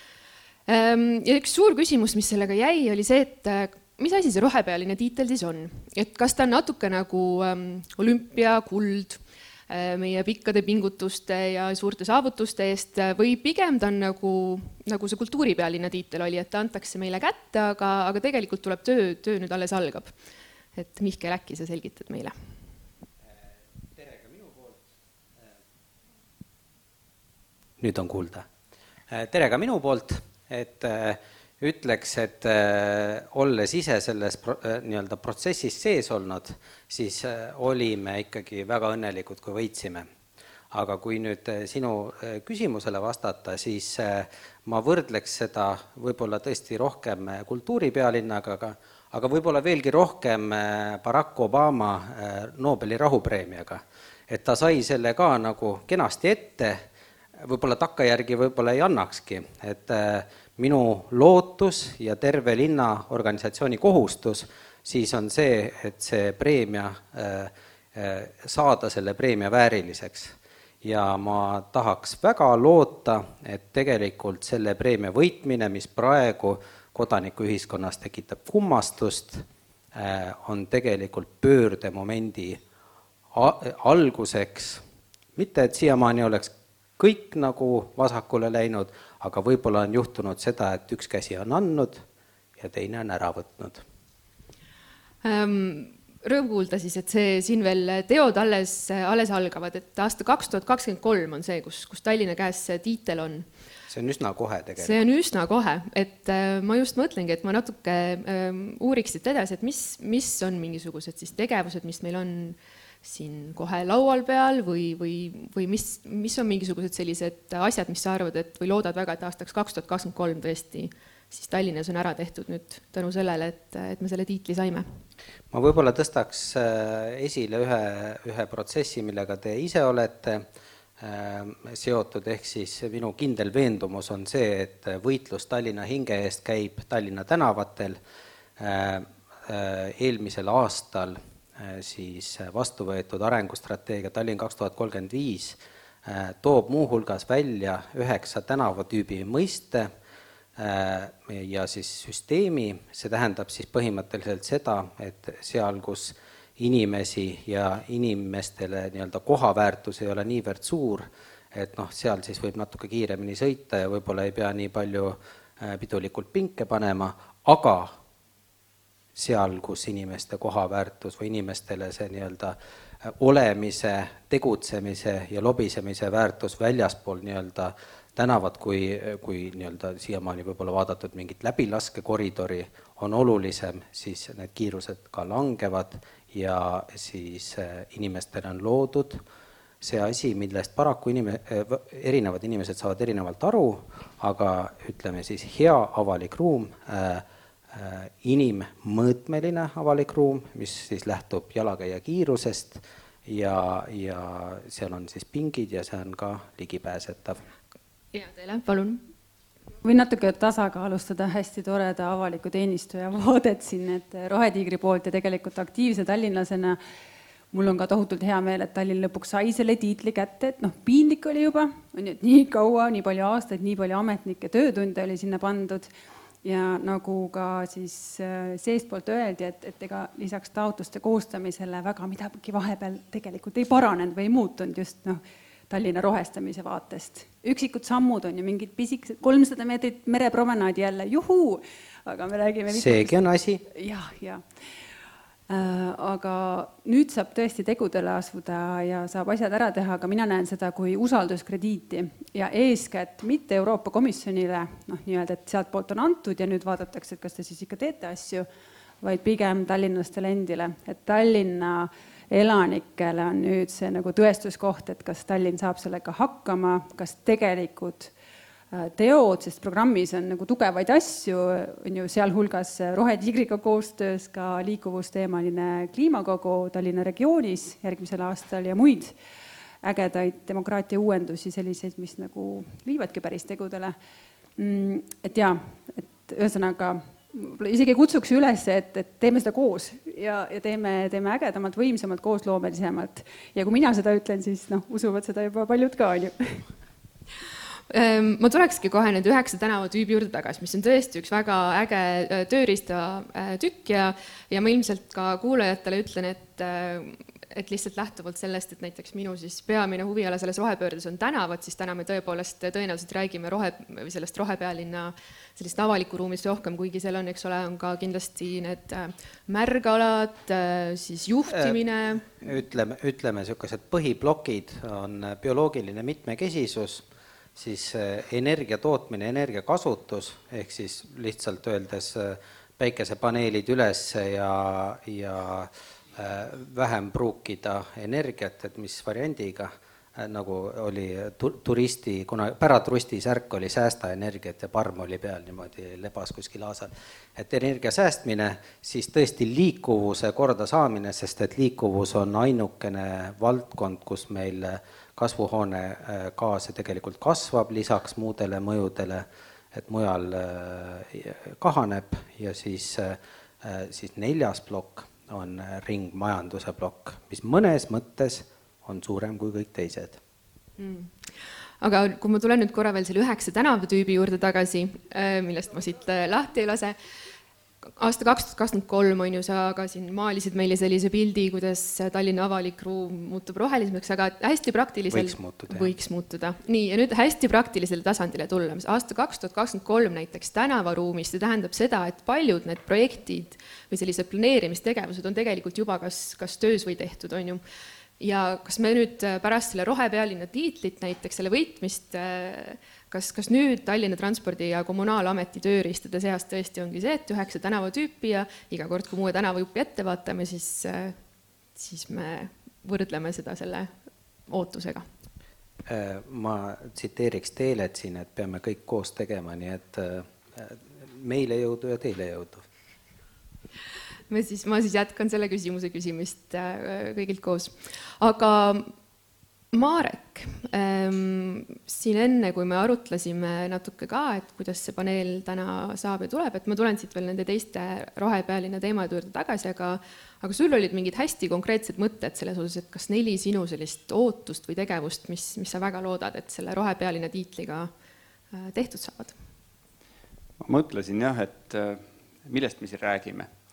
ja üks suur küsimus, mis sellega jäi, oli see, et äh, mis asi see rohepealine tiitel siis on, et kas ta on natuke nagu ähm, olümpia kuld äh, meie pikkade pingutuste ja suurte saavutuste eest või pigem ta on nagu, nagu see kultuuripealinna tiitel oli, et ta antakse meile kätte, aga, aga tegelikult tuleb töö, töö nüüd alles algab. et Mihkel, äkki sa selgitad meile nüüd on kuulda. Äh, tere ka minu poolt, et äh, ütleks, et äh, olles ise selles pro-, nii-öelda protsessis sees olnud, siis olime ikkagi väga õnnelikud, kui võitsime. aga kui nüüd sinu küsimusele vastata, siis ma võrdleks seda võib-olla tõesti rohkem kultuuripealinnaga, aga aga võib-olla veelgi rohkem Barack Obama Nobeli rahupreemiaga. et ta sai selle ka nagu kenasti ette võib-olla takkajärgi võib-olla ei annakski, et äh, minu lootus ja terve linna organisatsiooni kohustus siis on see, et see preemia, äh, äh, saada selle preemia vääriliseks. ja ma tahaks väga loota, et tegelikult selle preemia võitmine, mis praegu kodanikuühiskonnas tekitab kummastust, on tegelikult pöördemomendi alguseks, mitte et siiamaani oleks kõik nagu vasakule läinud, aga võib-olla on juhtunud seda, et üks käsi on andnud ja teine on ära võtnud ähm,. Rõõm kuulda siis, et see siin veel teod alles, alles algavad, et aasta kaks tuhat kakskümmend kolm on see, kus, kus Tallinna käes see tiitel on. see on üsna kohe tegelikult. see on üsna kohe, et äh, ma just mõtlengi, et ma natuke äh, uuriks siit edasi, et mis, mis on mingisugused siis tegevused, mis meil on äh, siin kohe laual peal või, või, või mis, mis on mingisugused sellised asjad, mis sa arvad, et või loodad väga, et aastaks kaks tuhat kakskümmend kolm tõesti siis Tallinnas on ära tehtud nüüd tänu sellele, et, et me selle tiitli saime? ma võib-olla tõstaks äh, esile ühe, ühe protsessi, millega te ise olete äh, seotud, ehk siis minu kindel veendumus on see, et võitlus Tallinna hinge eest käib Tallinna tänavatel. Äh, eelmisel aastal siis äh, vastu võetud arengustrateegia Tallinn kaks tuhat kolmkümmend viis äh, toob muuhulgas välja üheksa tänavatüübi mõiste ja siis süsteemi, see tähendab siis põhimõtteliselt seda, et seal, kus inimesi ja inimestele nii-öelda kohaväärtus ei ole niivõrd suur, et noh, seal siis võib natuke kiiremini sõita ja võib-olla ei pea nii palju äh, pidulikult pinke panema, aga seal, kus inimeste kohaväärtus või inimestele see nii-öelda äh, olemise, tegutsemise ja lobisemise väärtus väljaspool nii-öelda tänavat, kui, kui nii-öelda siiamaani võib-olla vaadatud mingit läbilaskekoridori, on olulisem, siis need kiirused ka langevad ja siis äh, inimestele on loodud see asi, millest paraku inime-, äh, erinevad inimesed saavad erinevalt aru, aga ütleme siis hea avalik ruum äh,, inimmõõtmeline avalik ruum, mis siis lähtub jalakäija kiirusest ja, ja seal on siis pingid ja see on ka ligipääsetav ja teile, palun. võin natuke tasakaalustada hästi toreda avaliku teenistuja vaadet siin, et Rohetiigri poolt ja tegelikult aktiivse tallinlasena mul on ka tohutult hea meel, et Tallinn lõpuks sai selle tiitli kätte, et noh, piinlik oli juba, on ju, et nii kaua, nii palju aastaid, nii palju ametnikke, töötunde oli sinna pandud ja nagu ka siis äh, seestpoolt öeldi, et, et ega lisaks taotluste koostamisele väga midagi vahepeal tegelikult ei paranenud või ei muutunud just noh Tallinna rohestamise vaatest. üksikud sammud on ju mingid pisikesed, kolmsada meetrit merepromenaadi jälle, juhuu, aga me räägime seegi on asi. jah, ja äh, aga nüüd saab tõesti tegudele asuda ja saab asjad ära teha, aga mina näen seda kui usalduskrediiti ja eeskätt mitte Euroopa Komisjonile, noh, nii-öelda, et sealtpoolt on antud ja nüüd vaadatakse, et kas te siis ikka teete asju, vaid pigem tallinlastele endile, et Tallinna äh, elanikele on nüüd see nagu tõestuskoht, et kas Tallinn saab sellega hakkama, kas tegelikud äh, teod, sest programmis on nagu tugevaid asju, on ju sealhulgas Rohetiigriga koostöös ka liikuvusteemaline kliimakogu Tallinna regioonis järgmisel aastal ja muid ägedaid demokraatia uuendusi, selliseid, mis nagu viivadki päris tegudele. Mm, et jaa, et ühesõnaga võib-olla isegi kutsuks üles, et, et teeme seda koos ja, ja teeme, teeme ägedamalt, võimsamalt, koosloomelisemalt. ja kui mina seda ütlen, siis noh, usuvad seda juba paljud ka, on ju ma tulekski kohe nüüd üheksa tänavatüübi juurde tagasi, mis on tõesti üks väga äge äh, tööriistatükk ja, ja ma ilmselt ka kuulajatele ütlen, et äh, et lihtsalt lähtuvalt sellest, et näiteks minu siis peamine huviala selles rohepöördes on tänavad, siis täna me tõepoolest tõenäoliselt räägime rohe, või sellest rohepealinna sellist avalikku ruumist rohkem, kuigi seal on, eks ole, on ka kindlasti need äh, märgalad, äh, siis juhtimine. Äh, ütleme, ütleme niisugused põhiplokid on bioloogiline mitmekesisus, siis energia tootmine, energia kasutus, ehk siis lihtsalt öeldes päikesepaneelid üles ja, ja Äh, vähem pruukida energiat, et mis variandiga, äh, nagu oli turisti, kuna päratrusti särk oli säästa energiat ja parm oli peal niimoodi, lebas kuskil aasal. et energia säästmine, siis tõesti liikuvuse kordasaamine, sest et liikuvus on ainukene valdkond, kus meil kasvuhoonegaase tegelikult kasvab, lisaks muudele mõjudele, et mujal äh, kahaneb ja siis, siis neljas plokk on ringmajanduse plokk, mis mõnes mõttes on suurem kui kõik teised mm. aga kui ma tulen nüüd korra veel selle üheksa tänavatüübi juurde tagasi, äh, millest ma siit äh, lahti ei lase aasta kaks tuhat kakskümmend kolm on ju, sa ka siin maalisid meile sellise pildi, kuidas Tallinna avalik ruum muutub rohelisemaks, aga hästi praktilisel võiks muutuda, võiks muutuda. nii, ja nüüd hästi praktilisele tasandile tulla, aasta kaks tuhat kakskümmend kolm näiteks tänavaruumis, see tähendab seda, et paljud need projektid või sellised planeerimistegevused on tegelikult juba kas, kas töös või tehtud, on ju. Ja kas me nüüd pärast selle rohepealinna tiitlit näiteks, selle võitmist äh, kas, kas nüüd Tallinna Transpordi ja Kommunaalameti tööriistade seas tõesti ongi see, et üheksa tänavatüüpi ja iga kord, kui uue tänavajupi ette vaatame, siis, siis me võrdleme seda selle ootusega? Äh, ma tsiteeriks Teelet siin, et peame kõik koos tegema, nii et äh, meile jõudu ja teile jõudu. me siis, ma siis jätkan selle küsimuse küsimist äh, kõigilt koos. aga Marek ähm,, siin enne, kui me arutlesime natuke ka, et kuidas see paneel täna saab ja tuleb, et ma tulen siit veel nende teiste rohepealinna teemade juurde tagasi, aga aga sul olid mingid hästi konkreetsed mõtted selles osas, et kas neli sinu sellist ootust või tegevust, mis, mis sa väga loodad, et selle rohepealinna tiitliga äh, tehtud saavad? ma mõtlesin jah, et äh, millest me siin räägime.